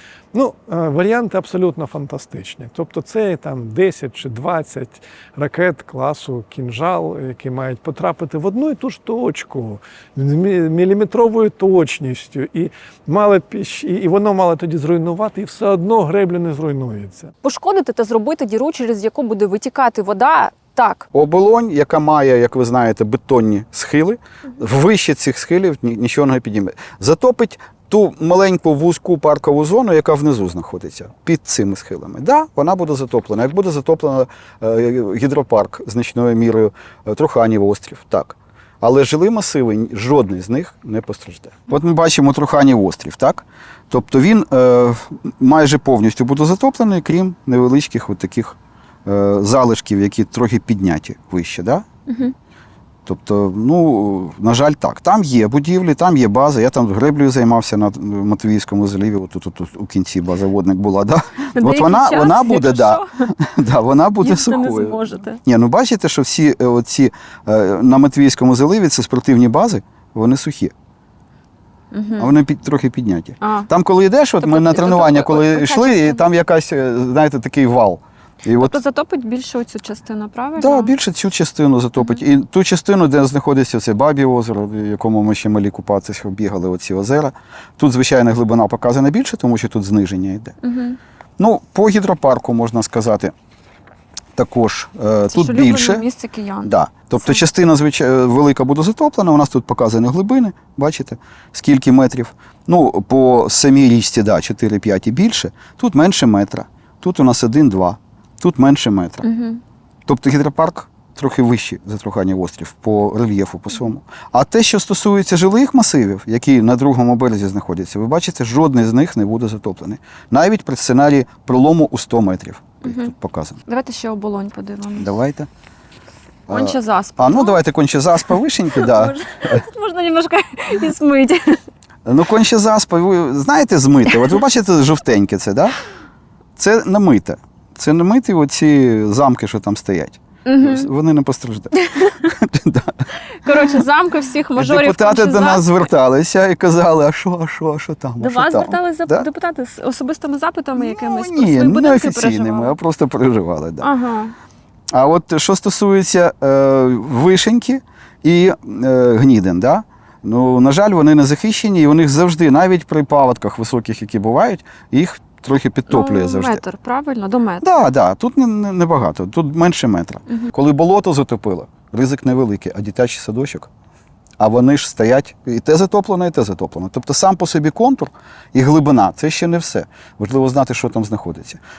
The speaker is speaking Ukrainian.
Ну, е, варіанти абсолютно фантастичні. Тобто це там 10 чи 20 ракет класу кінжал, які мають потрапити в одну і ту ж точку з міліметровою точністю, і мали і і воно мало тоді зруйнувати, і все одно гребля не зруйнується. Пошкодити та зробити діру, через яку буде витікати вода. Так, Оболонь, яка має, як ви знаєте, бетонні схили, вище цих схилів нічого не підійме. Затопить ту маленьку вузьку паркову зону, яка внизу знаходиться під цими схилами. Да, вона буде затоплена. Як буде затоплена е, гідропарк значною мірою, е, Труханів острів, так. Але жилі масиви жодний з них не постраждає. От ми бачимо Труханів острів, так? Тобто він е, майже повністю буде затоплений, крім невеличких от таких е, залишків, які трохи підняті вище. Да? Угу. Тобто, ну, на жаль, так. Там є будівлі, там є база. Я там греблею займався на Матвіївському заліві, от тут, тут у кінці база водник була. Да? От вона, вона буде, да, да, вона буде не сухою. зможете. Ні, ну бачите, що всі е, оці е, на Матвіївському заливі це спортивні бази, вони сухі, а Угу. вони під, трохи підняті. А, Там, коли йдеш, от ми Тобто, на тренування, тобто, коли йшли, і там якась, е, знаєте, такий вал. І от тобто затопить більше цю частину, правильно? Так, більше цю частину затопить. І ту частину, де знаходиться це Бабі озеро, в якому ми ще малі купатися бігали оці озера. Тут, звичайно, глибина показана більше, тому що тут зниження йде. Угу. Ну, по гідропарку можна сказати, також е, Це тут більше. місце киян. Да. Тобто Це- частина звичайно велика буде затоплена. У нас тут показані глибини, бачите, скільки метрів. Ну, по самій річці, да, 4-5 і більше. Тут менше метра. Тут у нас 1-2, тут менше метра. Угу. Тобто гідропарк трохи вищий за Труханів острів по рельєфу, по своєму. А те, що стосується жилих масивів, які на другому березі знаходяться, ви бачите, жодний з них не буде затоплений. Навіть при сценарії пролому у 100 метрів. Мгм. тут показано. Давайте ще оболонь подивимося. Давайте. Конча заспа. А ну давайте конче заспа вишеньки, да. Тут можна немножко і смити. Ну, конче заспа, ви знаєте, змите. От ви бачите жовтеньке це, да? Це намите. Це намиті оці замки, що там стоять. Угу. Вони не постраждають. Да. Коротше, замки всіх мажорів. Депутати до нас зверталися і казали, а що, а що, а що там? До вас Да? депутати з особистими запитами якимись Ну, про ні, свої не офіційними, а просто переживали. Да. Ага. А от що стосується е, вишеньки і е, гнідин, да? ну, на жаль, вони не захищені, і у них завжди, навіть при паводках високих, які бувають, їх трохи підтоплює ну, завжди. Метр, правильно, до метра. Так, да, тут не- не- небагато, тут менше метра. Мгм. Коли болото затопило, ризик невеликий, а дитячий садочок. А вони ж стоять і те затоплено, і те затоплено. Тобто сам по собі контур і глибина це ще не все. Важливо знати, що там знаходиться.